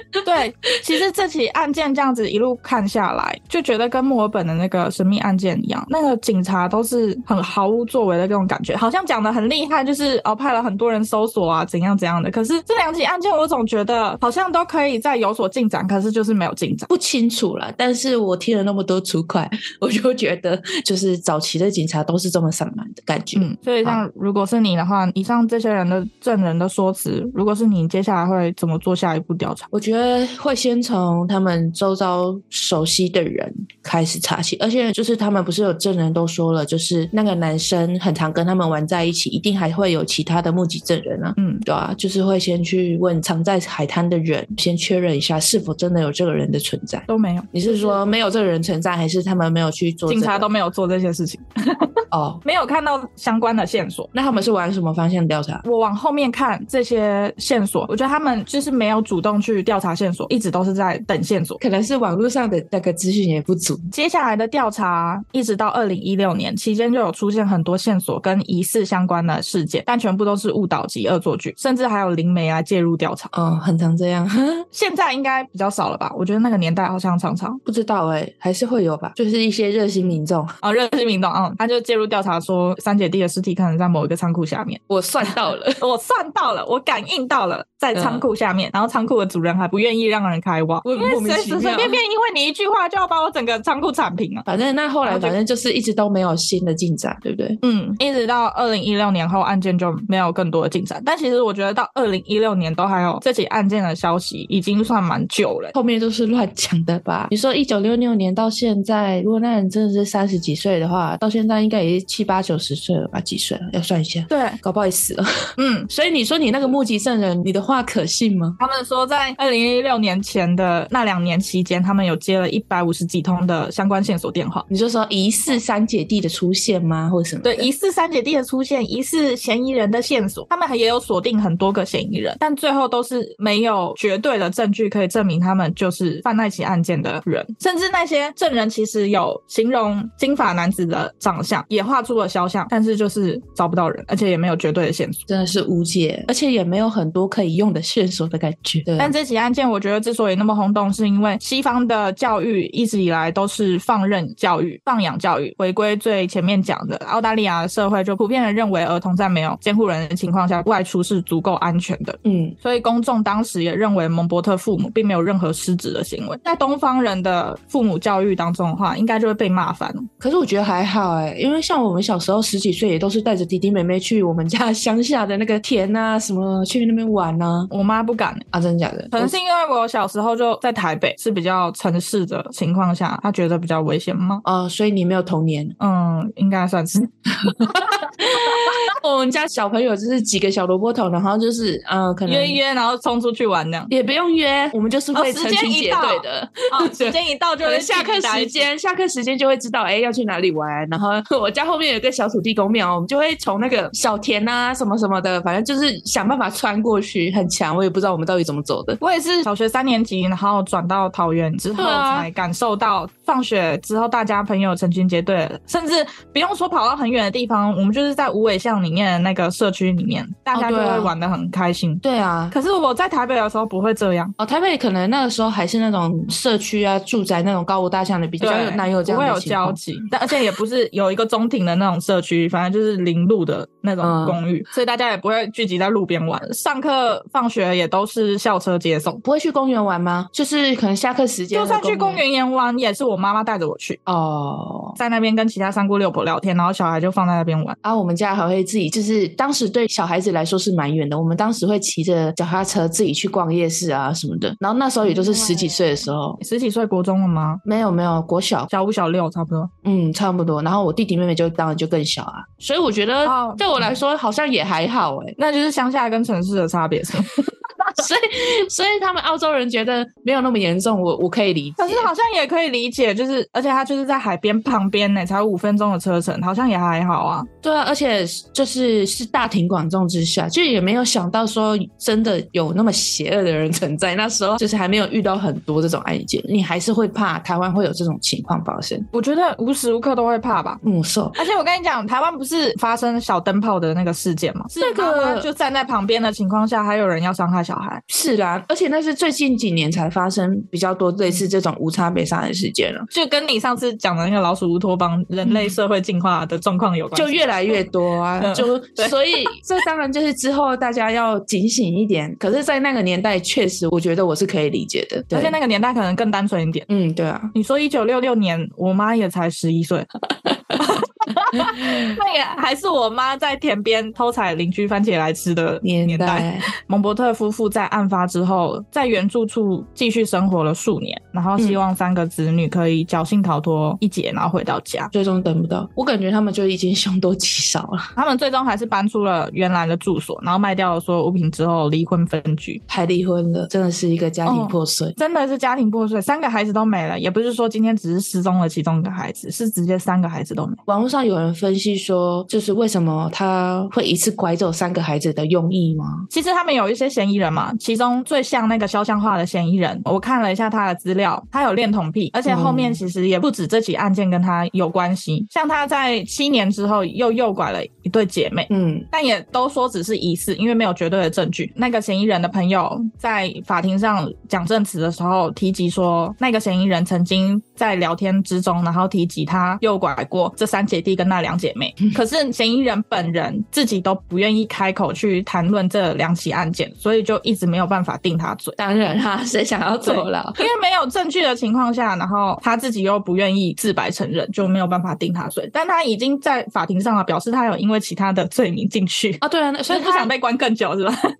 对，其实这起案件这样子一路看下来，就觉得跟墨尔本的那个神秘案件一样，那个警察都是很毫无作为的这种感觉，好像讲的很厉害，就是哦派了很多人搜索啊，怎样怎样的。可是这两起案件，我总觉得好像都可以再有所进展，可是就是没有进展。不清楚啦，但是我听了那么多粗快， 我就觉得就是早期的警察都是这么散漫的感觉。嗯，所以像如果是你的话，以上这些人的证人的说辞，如果是你，接下来会怎么做下一步调查？我觉得会先从他们周遭熟悉的人开始查起，而且就是他们不是有证人都说了，就是那个男生很常跟他们玩在一起，一定还会有其他的目击证人啊。嗯，对啊，就是会先去问常在海滩的人，先确认一下是否真的有这个人的存在。都没有，你是说没有这个人存在，还是他们没有去做、这个？警察都没有做这些事情，哦，没有看到相关的线索。那他们是往什么方向调查？我往后面看这些线索，我觉得他们就是没有主动去调查线索，一直都是在等线索。可能是网络上的那个资讯也不足。接下来的调查一直到二零一六年期间，就有出现很多线索跟疑似相关的事件，但全部都是误导及恶作剧，甚至还有灵媒来介入调查。哦，很常这样， 现在应该比较少了吧？我觉得那个年代好像常常不知道哎、还是会有吧，就是一些热心民众。啊，热心民众啊，他就介入调查说三姐弟的尸体可能在某一个仓库下面。我算到了， 我算到了，我感应到了，在仓库下面，然后仓库的主人还不愿意让人开挖，嗯我因为莫名随其随随妙便便，因为你一句话就要把我整个仓库铲平了。反正那后来然后就反正就是一直都没有新的进展，对不对？嗯，一直到二零一六年后，案件就没有更多的进展。但其实我觉得到二零一六年都还有这起案件的消息，已经算蛮久了。后面都是乱讲的吧？你说一九六六年到现在，如果那人真的是三十几岁的话，到现在应该也是七八九十岁了吧？几岁了？要算一下，对，搞不好也死了。 嗯，所以你说你那个目击证人，你的话可信吗？他们说在二零一六年前的那两年期间，他们有接了一百五十几通的相关线索电话。你就说疑似三姐弟的出现吗，或者什么的？对疑似三姐弟的出现，疑似嫌疑人的线索，他们还也有锁定很多个嫌疑人，但最后都是没有绝对的证据可以证明他们就是犯那起案件的人，甚至那些证人其实有形容金发男子的长相，也画出了肖像，但是就是找不到人，而且也没有绝对的线索。真的是无解，而且也没有很多可以用的线索的感觉。对啊但这起案件，我觉得之所以那么轰动，是因为西方的教育一直以来都是放任教育、放养教育。回归最前面讲的，澳大利亚的社会就普遍的认为，儿童在没有监护人的情况下外出是足够安全的。嗯，所以公众当时也认为蒙伯特父母并没有任何失职的行为。在东方人的父母教育当中的话，应该就会被骂翻。可是我觉得还好哎、因为像我们小时候十几岁，也都是带着弟弟妹妹去我们家乡下的那个田啊，什么去那边玩啊。我妈不敢、啊，真的假的？可能是因为我小时候就在台北，是比较城市的情况下，她觉得比较危险吗？啊、所以你没有童年。嗯，应该算是。啊我们家小朋友就是几个小萝卜头，然后就是嗯、呃可能约一约，然后冲出去玩那样。也不用约，我们就是哦会时成间群一结到队的。 哦，时间一到就可能是下课时，间，下课时间就会知道，哎、要去哪里玩。 然后我家后面有一个小土地公庙，我们就会从那个小田啊什么什么的，反正就是想办法穿过去。很强，我也不知道我们到底怎么走的。我也是小学三年级，然后转到桃园之后，对啊才感受到放学之后大家朋友成群结队了，甚至不用说跑到很远的地方，我们就是在无尾巷里面的那个社区里面，大家就对啊会玩的很开心。对啊，可是我在台北的时候不会这样，哦，台北可能那个时候还是那种社区啊、住宅那种高楼大厦的，比较有对难有这不样会的有情交况。集，但而且也不是有一个中庭的那种社区，反正就是零路的那嗯种公寓，所以大家也不会聚集在路边玩。上课、放学也都是校车接送，不会去公园玩吗？就是可能下课时间就的算去公公园玩，也是我妈妈带着我去，哦。在那边跟其他三姑六婆聊天，然后小孩就放在那边玩。啊，我们家还会自己，就是当时对小孩子来说是蛮远的。我们当时会骑着脚踏车自己去逛夜市啊什么的。然后那时候也哦就是十几岁的时候，十几岁国中了吗？没有没有国小，小五、小六差不多。嗯，差不多。然后我弟弟妹妹就当然就更小啊，所以我觉得哦对我来说好像也还好哎、那就是乡下跟城市的差别是吗， 所以 所以他们澳洲人觉得没有那么严重，我我可以理解可。是好像也可以理解，就是而且它就是在海边旁边呢，才五分钟的车程，好像也还好啊。对啊，而且就是是大庭广众之下，就也没有想到说真的有那么邪恶的人存在。那时候就是还没有遇到很多这种案件，你还是会怕台湾会有这种情况发生。我觉得无时无刻都会怕吧。嗯，是哦，而且我跟你讲，台湾不是发生小灯泡的那个事件吗？是那个妈妈就站在旁边的情况下，还有人要伤害小孩，是啦，而且那是最近几年才发生比较多类似这种无差别杀人事件了，就跟你上次讲的那个老鼠乌托邦人类社会进化的状况有关系。就越来越多啊，嗯就 对所以这当然就是之后大家要警醒一点。可是，在那个年代，确实我觉得我是可以理解的。对而且那个年代可能更单纯一点。嗯，对啊，你说一九六六年，我妈也才十 一岁，那也还是我妈在田边偷采邻居番茄来吃的年年代。代蒙伯特夫妇在案发之后，在原住处继续生活了数年，然后希望三个子女可以侥幸逃脱一劫，然后回到家。最终等不到，我感觉他们就已经凶多吉少了。他们最终还是搬出了原来的住所，然后卖掉了所有物品之后离婚分居。还离婚了，真的是一个家哦庭破碎。真的是家庭破碎，三个孩子都没了，也不是说今天只是失踪了其中一个孩子，是直接三个孩子都没。网络上有人分析说，就是为什么他会一次拐走三个孩子的用意吗？其实他们有一些嫌疑人嘛，其中最像那个肖像画的嫌疑人，我看了一下他的资料，他有恋童癖，而且后面嗯其实也不止这起案件跟他有关系，像他在七年之后又诱拐了一对姐妹。嗯，但也都说只是疑似，因为没有绝对的证据。那个嫌疑人的朋友在法庭上讲证词的时候提及说，那个嫌疑人曾经在聊天之中，然后提及他诱拐过这三姐弟跟那两姐妹。可是嫌疑人本人自己都不愿意开口去谈论这两起案件，所以就一直没有办法定他罪。当然啦、谁想要坐牢？因为没有证据的情况下，然后他自己又不愿意自白承认，就没有办法定他罪。但他已经在法庭上了表示，他有因为其他的罪名进去。啊，对啊，那所所以以不他想被关更久是吧？